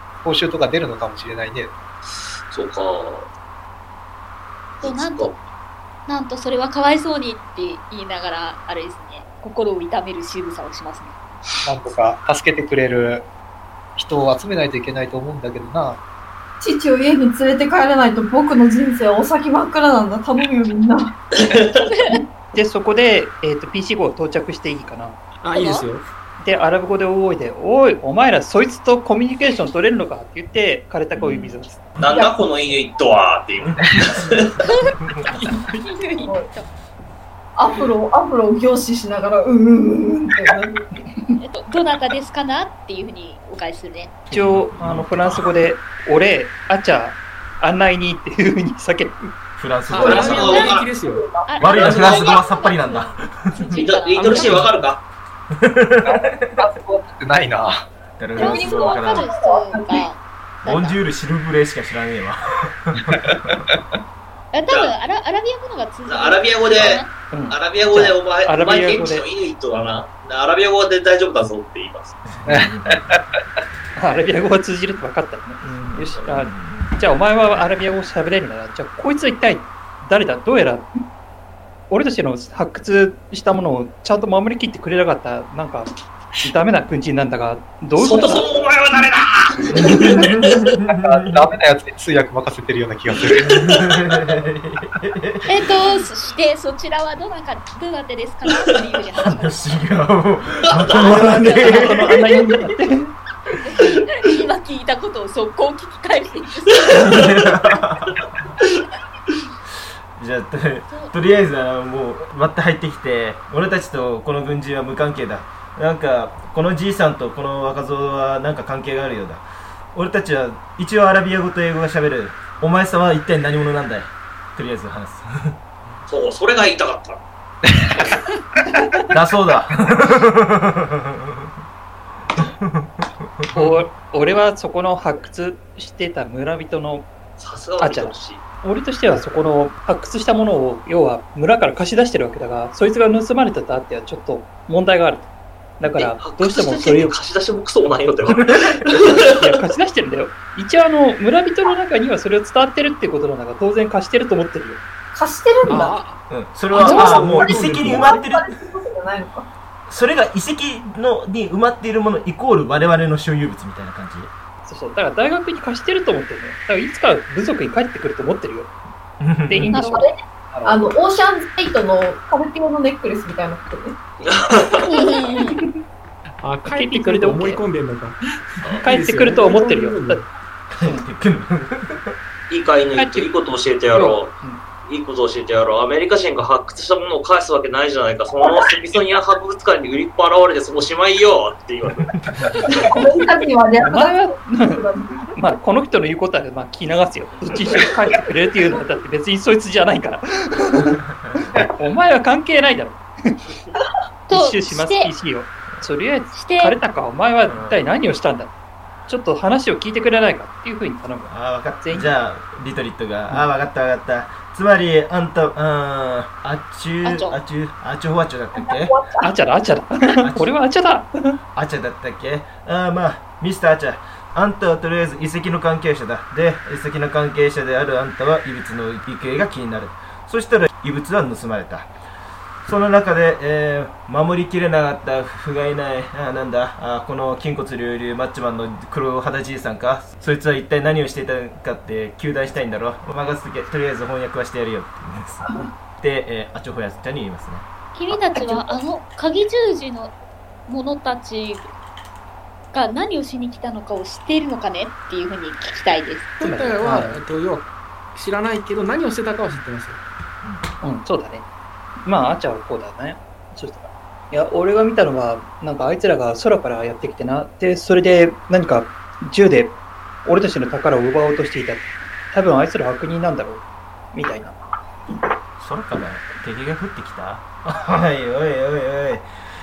報酬とか出るのかもしれないね。そうか。そうなんそとっかなんとそれはかわいそうにって言いながら、あれですね、心を痛める仕草をしますね。なんとか助けてくれる人を集めないといけないと思うんだけどな。父を家に連れて帰らないと僕の人生はお先真っ暗なんだ。頼むよみんな。で、そこで、えー、と PC5 到着していいかな。あ、いいですよ。で、アラブ語で大いで、おい、お前らそいつとコミュニケーション取れるのかって言って、枯れた子を指さす。なんだこのユニットはっていう。アフロ、アフロを凝視しながら、うんうんうんうんって。えっと、どなたですかなっていうふうにお返しするね。一応、あの、フランス語で、俺、アチャ、案内にっていうふうに叫ぶ。フランスあ、語うだラフーランメスン語は元気ですだよ。あ悪いなフランス語はさっぱりなんだ。イントイントネシアわかるかないな。なるフほどランス語わかる人が。ボンジュールシルブレしか知らねえわ。あ多分アラアラビア語のが通じる。アラビア語でうんアラビア語でお前、アおラビア語前で現地のイヌイットだな。アラビア語で大丈夫だぞって言います。アラビア語が通じるって分かったよね。うんよしじゃあ、お前はアラビア語喋れるなら、じゃあ、こいつは一体誰だどうやら、俺たちの発掘したものをちゃんと守りきってくれなかった、なんか、ダメな軍人なんだが、どういうそこもとそだもお前は誰だ ダメなやつに通訳任せてるような気がする。 えっと、そしてそちらはどなかどなたですかなっていうふうに話します。違う。まとまらねその案内人だって。今聞いたことを速攻聞き返していく。 じゃあと、とりあえずあのもう割って入ってきて、俺たちとこの軍人は無関係だ。なんかこのじいさんとこの若造はなんか関係があるようだ。俺たちは一応アラビア語と英語が喋れる。お前さんは一体何者なんだい。とりあえ ず話す。そう、それが言いたかった。だそうだ。お俺はそこの発掘してた村人のさすがは見てほしい。俺としてはそこの発掘したものを要は村から貸し出してるわけだがそいつが盗まれたとあってはちょっと問題があるとだからえどうしてもそれをい貸し出しもクソもないよって言われる。や貸し出してるんだよ一応あの村人の中にはそれを伝わってるってことなんだが当然貸してると思ってるよ貸してるんだ。あ、うん、それはあそうそうあもう遺跡に埋まってるあ。そういうことじゃないのか。それが遺跡のに埋まっているものイコール我々の所有物みたいな感じ。そうそうだから大学に貸してると思ってるのよだからいつか部族に帰ってくると思ってるよ でいいんあでしょそれあの、オーシャンズ8のカルティオのネックレスみたいなことね。あ、帰ってくると思い込んでんのか。帰ってくると思ってるよだって帰ってくるいいかいぬいといいこと教えてやろうんう。いいこと教えてやろう。アメリカ人が発掘したものを返すわけないじゃないか。そのままスミソニアン博物館に売りっぱ現れて、そのおしまいよって言われる。この人にはね、お前は話がまあこの人の言うことはまあ聞き流すよ。どっちにしろ返してくれるっていうのはだって別にそいつじゃないから。お前は関係ないだろ。と 一周しますして PC を。とりあえず、して枯れたか、お前は一体何をしたんだちょっと話を聞いてくれないかっていうふうに頼む。ああ、分かっ全た。員じゃあ、リトリットが、ああ、分かった分かった。つまり、あんた、うん、あっちゅう、ああちょっちゅう、あっちゅうほあっちゅうだったっけあちゃだあちゃだ。これはあちゃだ。アチャだったっけああまあミスターアチャあんたはとりあえず遺跡の関係者だで遺跡の関係者であるあんたは異物の行方が気になるそしたら異物は盗まれたその中で、えー守りきれなかった不甲斐ないあーなんだあーこの筋骨隆々マッチマンの黒肌じいさんかそいつは一体何をしていたのかって糾弾したいんだろう任せとけとりあえず翻訳はしてやるよって言いますで、えー、アチョホヤちゃんに言いますね君たちはあの鍵十字の者たちが何をしに来たのかを知っているのかねっていうふうに聞きたいです。今回はいは、えっと、要は知らないけど、何をしてたかは知ってますよ。うん、そうだね。まあ、あちゃはこうだね。そうしたら。いや、俺が見たのは、なんかあいつらが空からやってきてな。で、それで何か銃で俺たちの宝を奪おうとしていた。多分あいつら悪人なんだろう。みたいな。空から敵が降ってきたおいおいおいおい